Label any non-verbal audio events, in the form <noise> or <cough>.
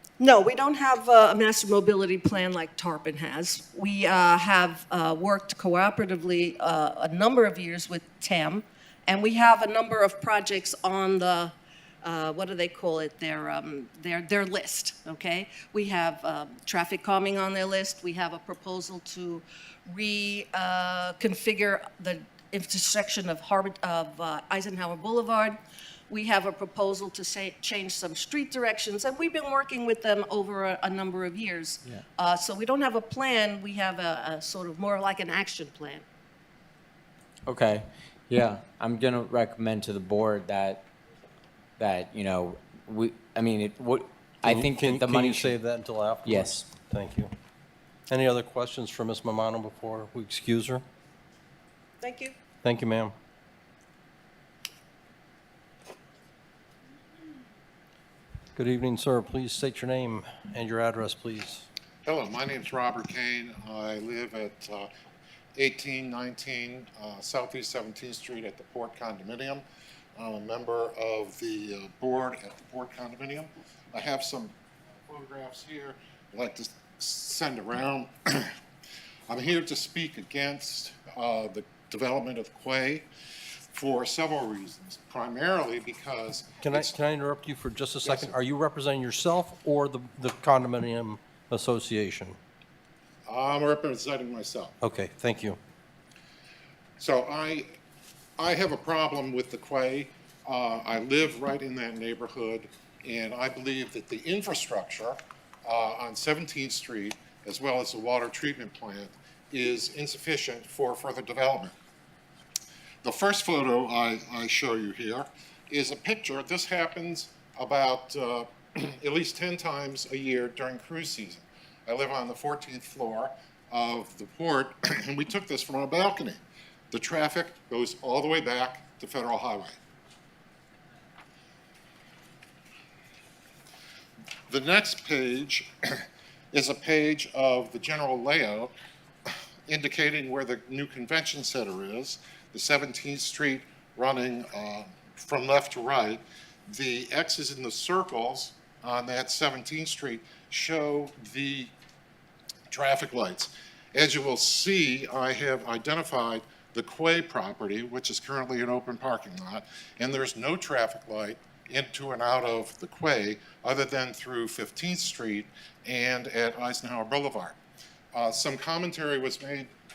No, we don't have uh, a master mobility plan like Tarpon has. We uh, have uh, worked cooperatively uh, a number of years with TAM, and we have a number of projects on the, uh, what do they call it, their, um, their, their list, okay? We have um, traffic calming on their list, we have a proposal to reconfigure the intersection of Harbor, of uh, Eisenhower Boulevard. We have a proposal to say, change some street directions, and we've been working with them over a, a number of years. Uh, so we don't have a plan, we have a, a sort of more like an action plan. Okay, yeah, I'm gonna recommend to the board that, that, you know, we, I mean, it, what, I Can- think can- that the money Can you save should. that until afterwards? Yes. Thank you. Any other questions for Ms. Mamano before we excuse her? Thank you. Thank you, ma'am. Good evening, sir. Please state your name and your address, please. Hello, my name's Robert Kane. I live at uh, 1819 uh, Southeast 17th Street at the Port Condominium. I'm a member of the uh, board at the Port Condominium. I have some photographs here I'd like to s- send around. <clears throat> I'm here to speak against uh, the development of Quay for several reasons, primarily because Can I, it's- can I interrupt you for just a second? sir. Are you representing yourself or the the condominium association? I'm representing myself. Okay, thank you. So I, I have a problem with the Quay. Uh, I live right in that neighborhood, and I believe that the infrastructure uh, on 17th Street, as well as the water treatment plant, is insufficient for further development. The first photo I, I show you here is a picture, this happens about uh, <clears throat> at least 10 times a year during cruise season. I live on the 14th floor of the port, <clears throat> and we took this from our balcony. The traffic goes all the way back to Federal Highway. The next page <clears throat> is a page of the general layout indicating where the new convention center is, the 17th Street running uh, from left to right. The X's in the circles on that 17th Street show the traffic lights. As you will see, I have identified the Quay property, which is currently an open parking lot, and there's no traffic light into and out of the Quay other than through 15th Street and at Eisenhower Boulevard. Uh, Some commentary was made